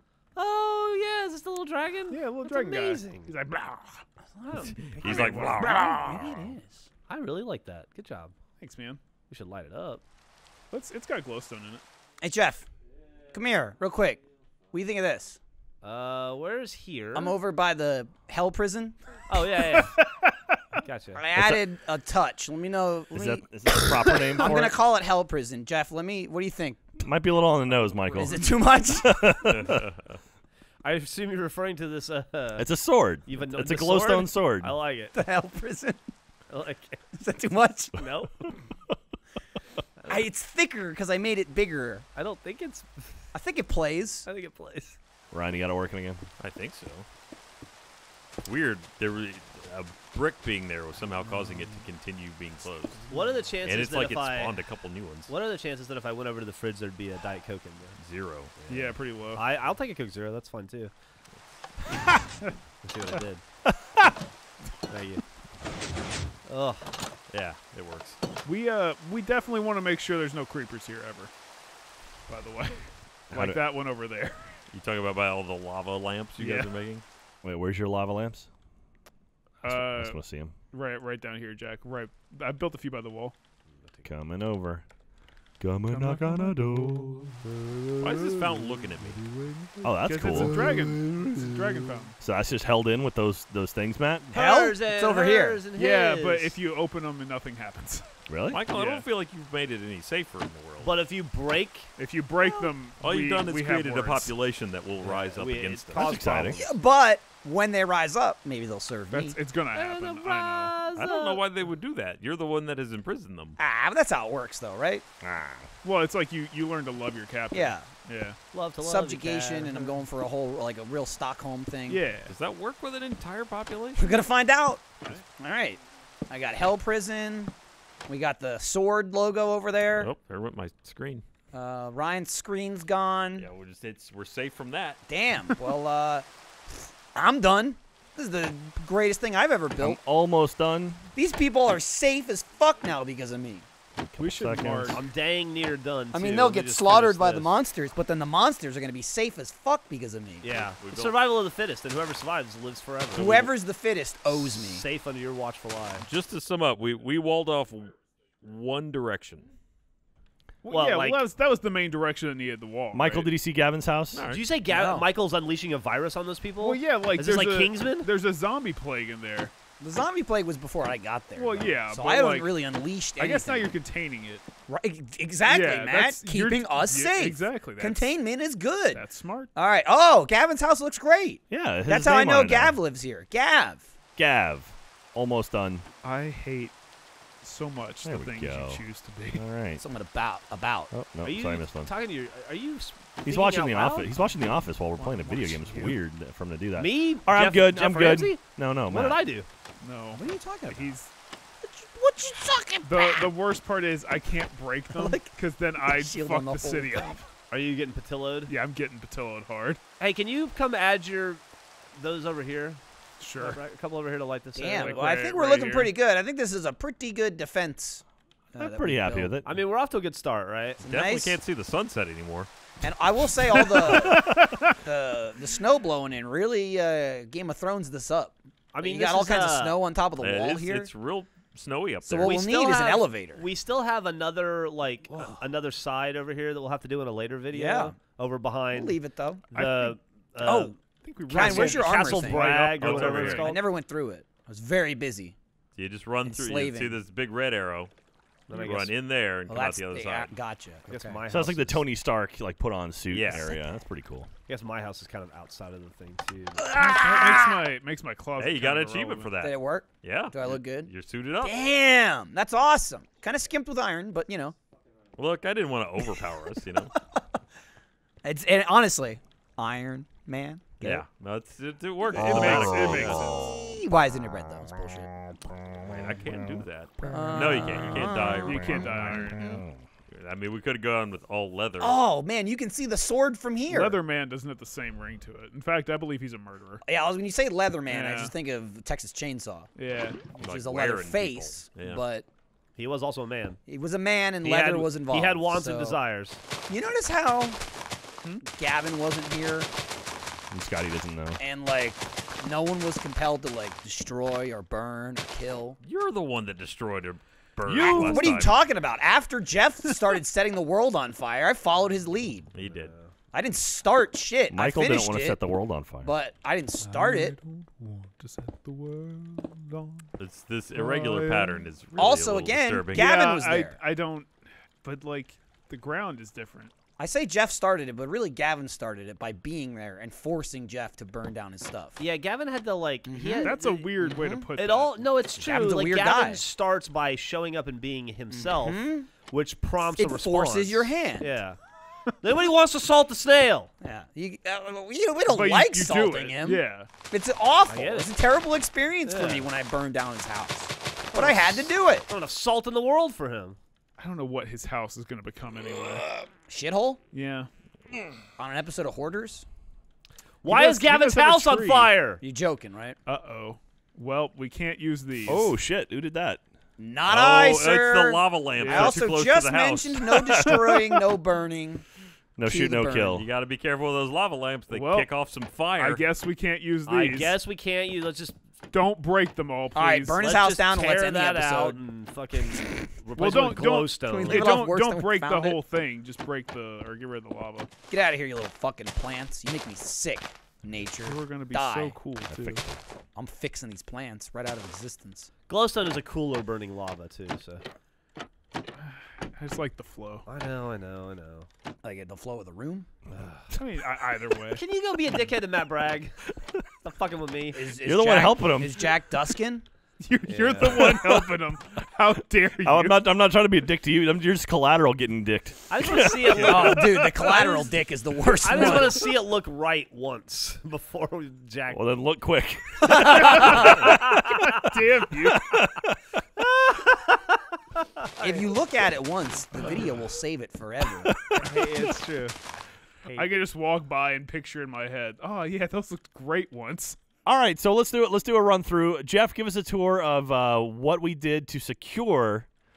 Oh yeah, is this the little dragon? Yeah, a little That's dragon amazing. guy. He's like, blah. He's like, Blah. "Blah." Maybe it is. I really like that. Good job. Thanks, man. We should light it up. Let's, it's got glowstone in it. Hey Jeff, come here, real quick. What do you think of this? Uh, where's here? I'm over by the hell prison. Oh yeah, yeah. gotcha. I added a touch. Let me know. Let Is me, that, is that the proper name I'm for gonna it? call it hell prison. Jeff, let me. What do you think? Might be a little on the nose, Michael. Is it too much? I assume you're referring to this. Uh, It's a sword. You've been- it's a the glowstone sword. I like it. the hell prison. I like it. Is that too much? No, I, it's thicker because I made it bigger. I don't think it's. I think it plays. I think it plays. Ryan, you got it working again? I think so. Weird. There was a brick being there was somehow causing it to continue being closed. What are the chances And it's that like if it I? spawned a couple new ones. What are the chances that if I went over to the fridge there'd be a diet coke in there? Zero. Yeah, pretty low. I I'll take a coke zero. That's fine too. Let's see what I did. Thank you. Ugh. Yeah, it works. We uh we definitely want to make sure there's no creepers here ever. By the way, like that one over there. You talking about by all the lava lamps you guys are making? Wait, where's your lava lamps? I Uh, just want to see them. right, right down here, Jack. Right, I built a few by the wall. Coming over. Come and knock knock on on a door. Why is this fountain looking at me? Oh, that's 'Cause It's a cool. dragon. It's a dragon fountain. So that's just held in with those those things, Matt? Hell? Hers It's and over here. and Yeah, but if you open them and nothing happens. Really? Michael, I don't feel like you've made it any safer in the world. but if you break, If you break them, all we, you've done is we created a population that will rise up we, against it us. causes exciting. Yeah, but when they rise up, maybe they'll serve me. That's it's gonna happen. I know. I don't know why they would do that. You're the one that has imprisoned them. Ah, but that's how it works, though, right? Ah. Well, it's like you you learn to love your captain. Yeah. Yeah. Love to love Subjugation, and I'm going for a whole like a real Stockholm thing. Yeah. Does that work with an entire population? We're gonna find out. All right. I got Hell Prison. We got the sword logo over there. Oh, there went my screen. Uh, Ryan's screen's gone. Yeah, we're just it's we're safe from that. Damn. Well, uh, I'm done. This is the greatest thing I've ever built. I'm built. almost done. These people are safe as fuck now because of me. We should seconds. mark. I'm dang near done. I mean, too. they'll get slaughtered finish by the monsters, but then the monsters are gonna be safe as fuck because of me. Yeah, We survival of the fittest, and whoever survives lives forever. Whoever's the fittest owes me. safe under your watchful eye. Just to sum up, we we walled off one direction. Well, Well, yeah, like- well, that was, that was the main direction that needed the wall. Michael, right? did you see Gavin's house? All right. Did you say Ga- No. Michael's unleashing a virus on those people? Well, yeah, like Is this there's like a, Kingsman? There's a zombie plague in there. The zombie plague was before I got there. Well, though, yeah, so I haven't like- really unleashed anything. I guess now you're containing it. right, exactly, Yeah, Matt. that's- Keeping us yeah, safe. exactly, that's- Containment is good. That's smart. All right. Oh, Gavin's house looks great. Yeah, That's how I know on now. Gav lives here. Gav. Gav, almost done. I hate so much There the we things go. you choose to be. All right. Something about about. Oh no, are you sorry, I missed one. talking to your? Are you? He's watching out The loud? Office. He's watching The Office while we're playing a video game. It's you. weird for him to do that. Me? All right, I'm good. Jeff I'm good. Ramsey? No, no, What Matt. did I do? No, What are you talking about? he's what you talking the the worst part is I can't break them because then I fuck the the city up. Are you getting pattilloed? Yeah, I'm getting Pattilloed hard. Hey, can you come add your those over here? Sure. A couple over here to light this. Damn. up. Like well, I think we're right looking here. pretty good. I think this is a pretty good defense. uh, I'm pretty happy built. with it. I mean, we're off to a good start, right? Definitely Nice. can't see the sunset anymore. And I will say, all the the, the snow blowing in really uh, Game of Thrones this up. I mean, you got all kinds uh, of snow on top of the Yeah, wall it's, here. it's real snowy up So there. So what we we'll still need is an elevator. We still have another like uh, another side over here that we'll have to do in a later video. Yeah. over We'll behind leave it though. the. Uh, oh, I think we Ryan, wrestled- where's your armor Castle thing? Bragg or whatever it's here. I never went through it. I was very busy. So you just run through. You see this big red arrow. Then I You guess- run in there and Well, come out the other the- side. uh, gotcha. I guess okay. my Sounds house like the Tony Stark like put on suit Yes. area. That's pretty cool. I guess my house is kind of outside of the thing too. That makes my makes my closet. Hey, you got an kinda achievement for that. Did it work? Yeah. Do I look good? You're suited up. Damn, that's awesome. Kind of skimped with iron, but you know, Look, I didn't want to overpower us, you know. it's and honestly, Iron Man. Get yeah. No, it's, it, it works. It oh. makes, it makes sense. Why isn't it red though? It's bullshit. Wait, I can't do that. Uh, no, you can't. You can't die. Uh, you can't die iron. I mean, we could have gone with all leather. Oh man, you can see the sword from here. Leatherman doesn't have the same ring to it. In fact, I believe he's a murderer. Yeah, I was, when you say Leatherman, I just think of Texas Chainsaw, Yeah. which Like is a leather face, Yeah. but He was also a man. he was a man and He leather had, was involved. He had wants so- and desires. You notice how hmm? Gavin wasn't here And Scotty doesn't know. and like no one was compelled to like destroy or burn or kill. You're the one that destroyed her. burned. You- last What are you time. talking about? After Jeff started setting the world on fire, I followed his lead. He did. I didn't start shit. Michael I didn't want to it, set the world on fire. but I didn't start I it. don't want to set the world on It's this irregular pattern is really Also, little again, disturbing. Gavin yeah, was I, there. I don't, but like the ground is different. I say Jeff started it, but really Gavin started it by being there and forcing Jeff to burn down his stuff. Yeah, Gavin had to like. He mm-hmm. had, That's a weird way to mm-hmm. put It that. all no, it's true. Gavin's a like weird Gavin guy. starts by showing up and being himself, mm-hmm. which prompts It a response. forces your hand. Yeah. Nobody wants to salt the snail. Yeah, you, uh, we, we don't but like you, do salting it. him. Yeah. It's awful. It. It's a terrible experience for me when I burned down his house. But I had to do it. Not enough salt in the world for him. I don't know what his house is going to become anyway. Shithole Yeah. on an episode of Hoarders. Why does- is he Gavin's does have a house on tree. fire? You joking, right? Uh oh. Well, we can't use these. oh shit! Who did that? Not oh, I, it's the lava lamp. I They're also too close just to the house. mentioned no destroying, no burning. No To shoot, the no burn. kill. You got to be careful with those lava lamps. They Well, kick off some fire. I guess we can't use these. I guess we can't use. Let's just Don't break them all, please. All right, burn his let's house just down and let's tear end the that out episode. and fucking Well, don't with don't. glowstone. Can we yeah, leave it don't don't break the found it? whole thing. Just break the or get rid of the lava. Get out of here, you little fucking plants. You make me sick, nature. We're gonna be Die. so cool too. I'm fixing these plants right out of existence. Glowstone is a cooler burning lava too. So I just like the flow. I know, I know, I know. Like the flow of the room. I mean, I, either way. Can you go be a dickhead to Matt Bragg? Stop fucking with me. Is, is You're the one helping him. Is Jack Duskin? You're, you're the one helping him. How dare you? Oh, I'm not. I'm not trying to be a dick to you. I'm, you're just collateral getting dicked. I just want to see it. Oh, dude, the collateral dick is the worst I just one. want to see it look right once before we jack. Well, then look quick. Damn you. If you look at it once, the video will save it forever. it's true. I can just walk by and picture in my head. Oh yeah, those looked great once. All right, so let's do it. Let's do a run through. Jeff, give us a tour of uh, what we did to secure